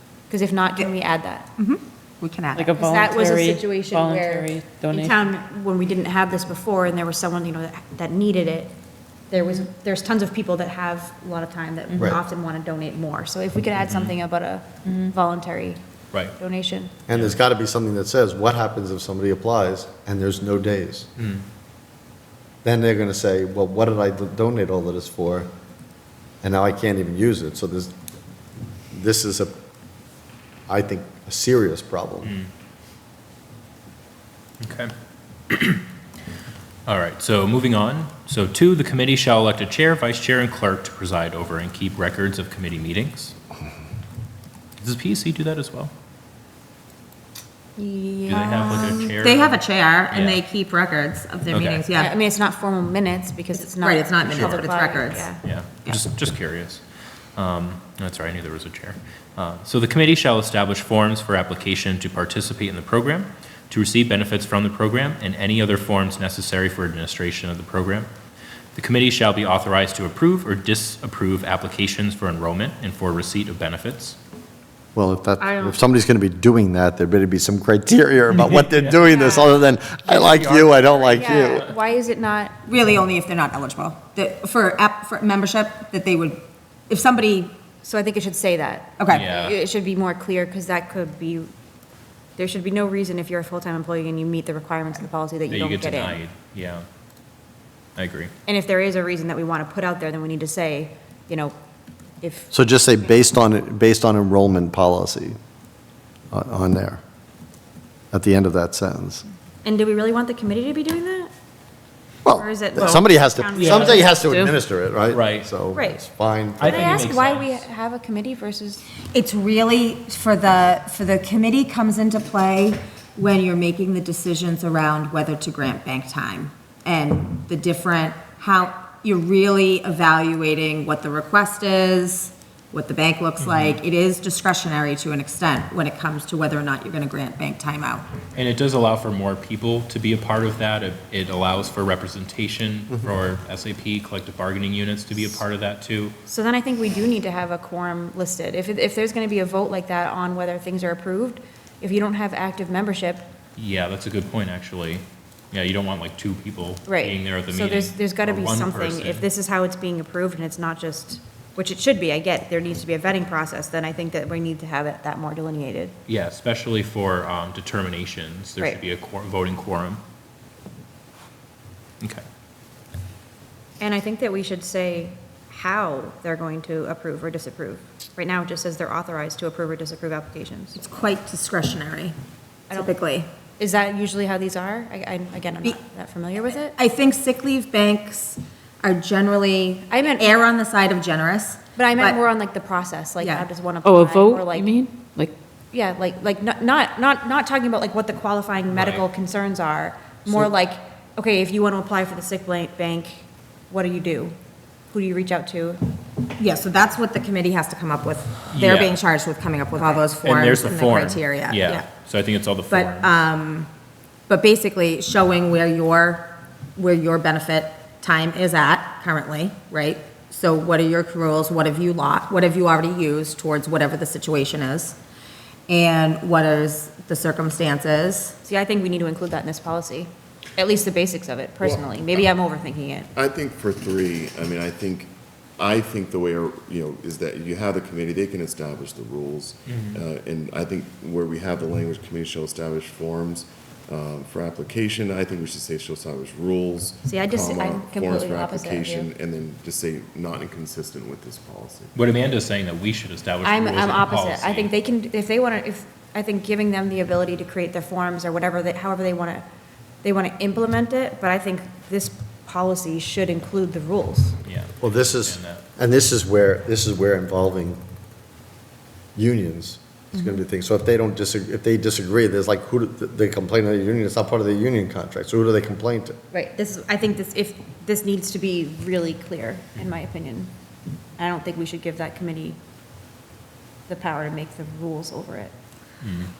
Because if not, can we add that? Mm-hmm. We can add Like a that. Because that was a voluntary- situation where voluntary in donation. town, when we didn't have this before and there was someone, you know, that- that needed it, there was, there's tons of people that have a lot of time that Right. often want to donate more. So if we could Mm-hmm. add something about a voluntary Right. donation. And there's got to be something that says, what happens if somebody applies and there's no days? Then they're going to say, well, what did I do- donate all of this for? And now I can't even use it. So this, this is a, I think, a serious problem. Okay. All right, so moving on. So two, the committee shall elect a chair, vice chair, and clerk to preside over and keep records of committee meetings. Does PEC do that as well? Do they have like a chair? They have a chair and Yeah. they keep records of their Okay. meetings, Yeah, I yeah. mean, it's not formal minutes because it's not. Right, it's not minutes, public but it's body, records. yeah. Yeah, just, just curious. Um, That's right, I knew there was a chair. Uh, So the committee shall establish forms for application to participate in the program, to receive benefits from the program, and any other forms necessary for administration of the program. The committee shall be authorized to approve or disapprove applications for enrollment and for receipt of benefits. Well, if that, I don't- if somebody's going to be doing that, there better be some criteria about what they're doing this, other than, I like you, I don't like you. Yeah, why is it not, Really only if they're not eligible, that, for app, for membership, that they would, if somebody, so I think it should say that. okay. Yeah. It should be more clear, because that could be, there should be no reason if you're a full-time employee and you meet the requirements of the policy that that you get don't get in. denied. Yeah. I agree. And if there is a reason that we want to put out there, then we need to say, you know, if, So just say, based on, based on enrollment policy on- on there, at the end of that sentence. and do we really want the committee to be doing that? Well, Or is it- somebody has Town to, meeting. somebody has to Yeah. administer it, right? Right. So Right. it's fine. I Can I think it ask makes why we sense. have a committee versus, It's really for the, for the committee comes into play when you're making the decisions around whether to grant bank time and the different, how, you're really evaluating what the request is, what the bank looks like. It is discretionary to an extent when it comes to whether or not you're going to grant bank time out. And it does allow for more people to be a part of that. It- It allows for representation for SAP collective bargaining units to be a part of that too. so then I think we do need to have a quorum listed. If, it- if there's going to be a vote like that on whether things are approved, if you don't have active membership, Yeah, that's a good point, actually. Yeah, you don't want like two people Right. being there at the meeting. So there's, there's got to or be one something, if person. this is how it's being approved and it's not just, which it should be, I get, there needs to be a vetting process, then I think that we need to have it that more delineated. Yeah, especially for um, determinations, there should Right. be a quor- voting quorum. Okay. And I think that we should say how they're going to approve or disapprove. Right now, it just says they're authorized to approve or disapprove applications. It's quite discretionary, I don't- typically. Is that usually how these are? I, I, again, I'm Be- not that familiar with it. I think sick leave banks are generally, I meant- err on the side of generous. But I meant more on like the process, like Yeah. how does one apply? Oh, a or, vote, like- you mean? Like, Yeah, like, like, not, not, not not talking about like what the qualifying medical Right. concerns are, more like, okay, if you want to apply for the sick blank bank, what do you do? Who do you reach out to? Yeah, so that's what the committee has to come up with. They're Yeah. being charged with coming up with all those And there's forms the and the form. criteria. Yeah, so I think it's all the But, uh, form. um, but basically showing where your, where your benefit time is at currently, right? So what are your accruals, what have you lot, what have you already used towards whatever the situation is? And what is the circumstances? See, I think we need to include that in this policy, at least the basics of it personally. Maybe uh, I'm overthinking it. I think for three, I mean, I think, I think the way, you know, is that you have the committee, they can establish the rules. Uh, And I think where we have the language, committee shall establish forms um, for application, I think we should say shall establish rules. See, I just- comma, I'm forms completely for opposite of you. application, And then just say not inconsistent with this policy. What Amanda's saying that we should establish rules I'm, and I'm opposite. I policy. think they can, if they want to, if, I think giving them the ability to create their forms or whatever, they- however they want to, they want to implement it, but I think this policy should include the rules. Yeah. Well, this is, And uh, that- and this is where, this is where involving unions is going to be the thing. So if they don't disagree, if they disagree, there's like, who, do- they complain to the union, it's not part of the union contract, so who do they complain to? Right, this, is- I think this, if, this needs to be really clear, in my opinion. I don't think we should give that committee the power to make the rules over it.